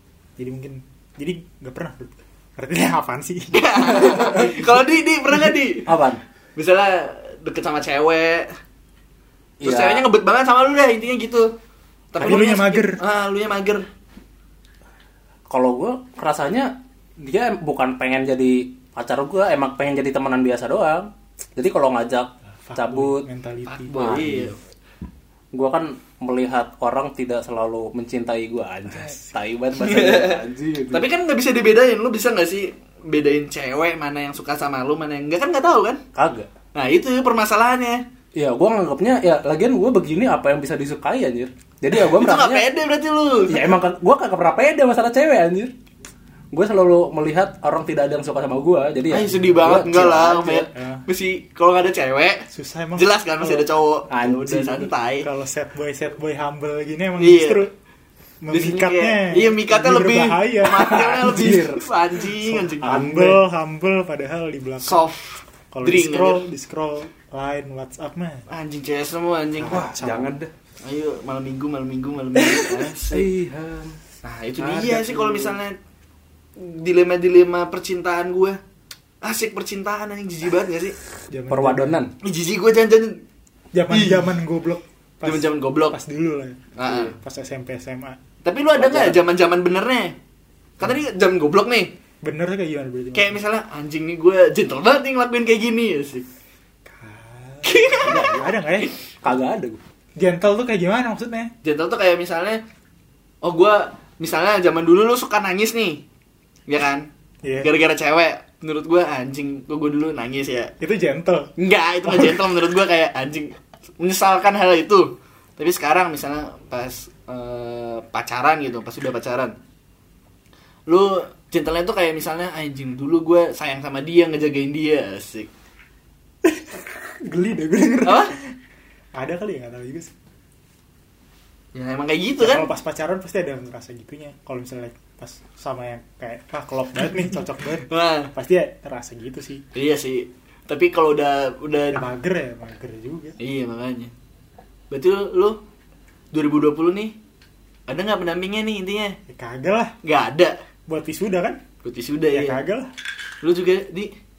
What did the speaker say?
jadi mungkin jadi nggak pernah artinya apaan sih kalau di di pernah gak di apaan misalnya deket sama cewek terus Iya. ceweknya ngebet banget sama lu deh intinya gitu Tapi lu nya skip. mager. ah lu nya mager kalau gue rasanya dia bukan pengen jadi pacar gue emang pengen jadi temenan biasa doang jadi kalau ngajak Fuckboy cabut mentality Fuckboy, iya. gue kan melihat orang tidak selalu mencintai gue anjas tai banget bahasanya anjing Tapi kan nggak bisa dibedain, lu bisa nggak sih bedain cewek mana yang suka sama lu, mana yang nggak kan nggak tahu kan? kagak Nah itu permasalahannya. ya gue nganggapnya ya lagian gue begini apa yang bisa disukai anjir jadi ya gue itu nggak merasanya pede berarti lu. ya emang gue kagak pernah pede masalah cewek anjir gue selalu melihat orang tidak ada yang suka sama gue jadi ya Ay, sedih gua banget enggak chill lah, aja. Met. Ya. Mesti kalau nggak ada cewek, susah emang jelas kan masih ada cowok. Anjing. Udah santai. kalau set boy set boy humble gini emang Iya. justru Di sini kayak- memikatnya Iya, mikatnya lebih berbahaya materialnya lebih Anjir. anjing, anjing. humble humble padahal di belakang Soft. kalau di drink, scroll anjir. di scroll line WhatsApp mah Anjing cewek semua anjing. wah jangan deh Ayo malam minggu, malam minggu, malam minggu. Asik. Iya. Sihan. Nah itu Ada dia sih kalau tuh. misalnya dilema-dilema percintaan gue asik percintaan anjing jijik banget gak sih? Zaman- perwadonan Ih, jijik gue jangan-jangan zaman zaman goblok Pas- Zaman-zaman Iya. goblok. pas Iya. dulu lah Ah. pas SMP SMA Tapi lu ada nggak zaman-zaman benernya? Kan tadi jam goblok nih. bener kayak gimana berarti Kayak misalnya anjing nih gue gentle banget nih ngelakuin kayak gini ya sih. Nggak ada nggak ya kagak ada gue gentle tuh kayak gimana maksudnya Gentle tuh kayak misalnya oh gue misalnya zaman dulu lu suka nangis nih. Ya kan? Iya. Gara-gara cewek menurut gue anjing kok gue dulu nangis ya. itu gentle Enggak, itu nggak gentle menurut gua kayak anjing menyesalkan hal itu. Tapi sekarang misalnya pas eh, pacaran gitu, pas udah pacaran. Lu gentle itu kayak misalnya anjing dulu gua sayang sama dia, ngejagain dia, asik. geli deh gue denger Apa? ada kali ya nggak tahu juga sih Ya emang kayak gitu Ya, kan. kalau pas pacaran pasti ada yang ngerasa gitunya kalau misalnya pas sama yang kayak ah klop banget nih cocok banget Nah, pasti ya terasa gitu sih iya sih. Tapi kalau udah udah ya, mager ya mager juga iya makanya. Berarti lu, lu 2020 nih ada nggak pendampingnya nih intinya? ya kagak lah Nggak ada. buat wisuda kan Berarti sudah ya ya. kagak lah Lu juga di